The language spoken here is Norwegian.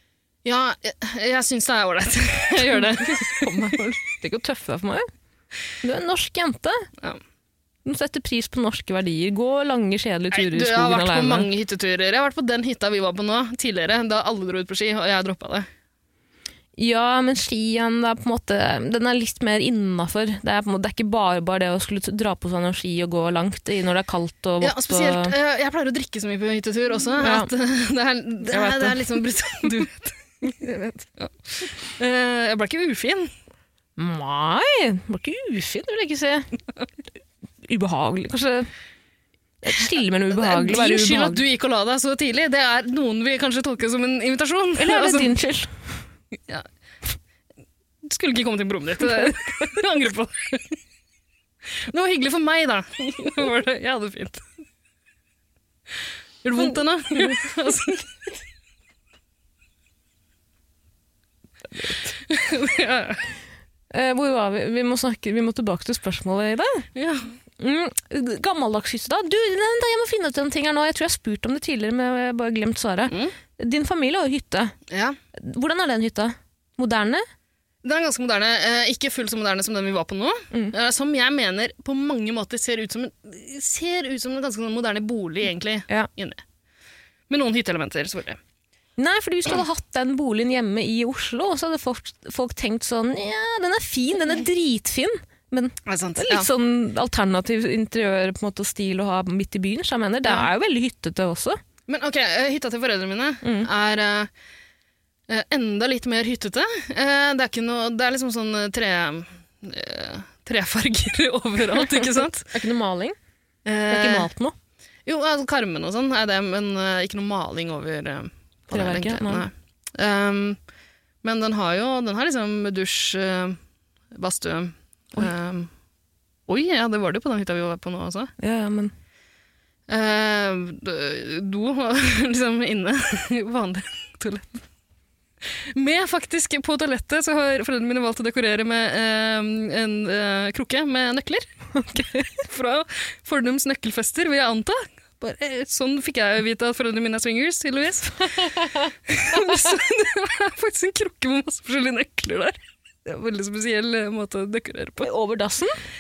Ja, jeg, jeg syns det er ålreit. Jeg gjør det. Kom deg vel. Det er ikke å tøffe deg for meg. Du er en norsk jente. Ja. Du setter pris på norske verdier. Gå lange, kjedelige Nei, turer du, i jeg har skogen vært på alene. mange hytteturer. Jeg har vært på den hytta vi var på nå, tidligere, da alle dro ut på ski, og jeg droppa det. Ja, men skien det er på en måte, den er litt mer innafor. Det, er på en måte- det er ikke bare bare det å skulle t- dra på seg noen ski og gå langt i når det er kaldt og Ja, vått. spesielt, og- eh, jeg pleier å drikke så mye på hyttetur også, Ja. at eh, det er, det Jeg er, vet det det. er liksom brutalt. Du vet. Ja. Eh, Jeg ble ikke ufin. Nei, det var ikke ufint, vil jeg ikke si. Ubehagelig, kanskje. Chille, men ubehagelig. Være Din skyld at du ubehagelig. gikk og la deg så tidlig, det er noen vil kanskje tolke som en invitasjon. Eller er det Altså, din skyld? Du skulle ikke kommet inn på rommet ditt. det- Jeg angrer på det. Men Det var hyggelig for meg, da. Det Var det. Jeg hadde det fint. Gjør det vondt ennå? Altså. Ja, ja. Eh, hvor var vi? Vi må, snakke, vi må tilbake til spørsmålet i dag. ja. Mm, gammeldags skyss, da. Du, nei, da, jeg må finne ut en ting her nå. Jeg tror jeg har spurt om det tidligere, men jeg har bare glemt svaret. Mm. Din familie har jo hytte. ja. Hvordan er den hytta? Moderne? Den er ganske moderne. eh, Ikke fullt så moderne som den vi var på nå. Mm. eh, Som jeg mener på mange måter ser ut som en, ser ut som en ganske sånn moderne bolig, egentlig. Ja. Inni. Med noen hytteelementer, selvfølgelig. Nei, fordi hvis du hadde hatt den boligen hjemme i Oslo, så hadde folk, folk tenkt sånn Ja, den er fin, den er dritfin. Men Er det sant? det er Ja. litt sånn alternativ interiør på en måte, og stil å ha midt i byen. Så jeg mener, det Ja. er jo veldig hyttete også. Men ok, eh, hytta til foreldrene mine Mm. er eh, eh, enda litt mer hyttete. Eh, det, er ikke noe, det er liksom sånn eh, tre, eh, trefarger overalt, ikke sant? Det Eh, er ikke noe maling. Eh. Det er ikke malt noe. Jo, altså, karmen og sånn er det, men eh, ikke noe maling over eh, på det, Treverket, egentlig. nei. Nei. Ehm, men den har jo den har liksom dusj, eh, badstue Oi. oi, ja, det var det jo på den hytta vi var på nå også. Ja, ja, men Eh, d- do var liksom inne. Vanlig toalett. Med faktisk På toalettet så har foreldrene mine valgt å dekorere med eh, en eh, krukke med nøkler. Fra Fornums nøkkelfester, vil jeg anta. Bare, eh, sånn fikk jeg vite at foreldrene mine er swingers, tydeligvis. så det er faktisk en krukke med masse forskjellige nøkler der. Det er en veldig spesiell eh, måte å dekorere på. Over dassen?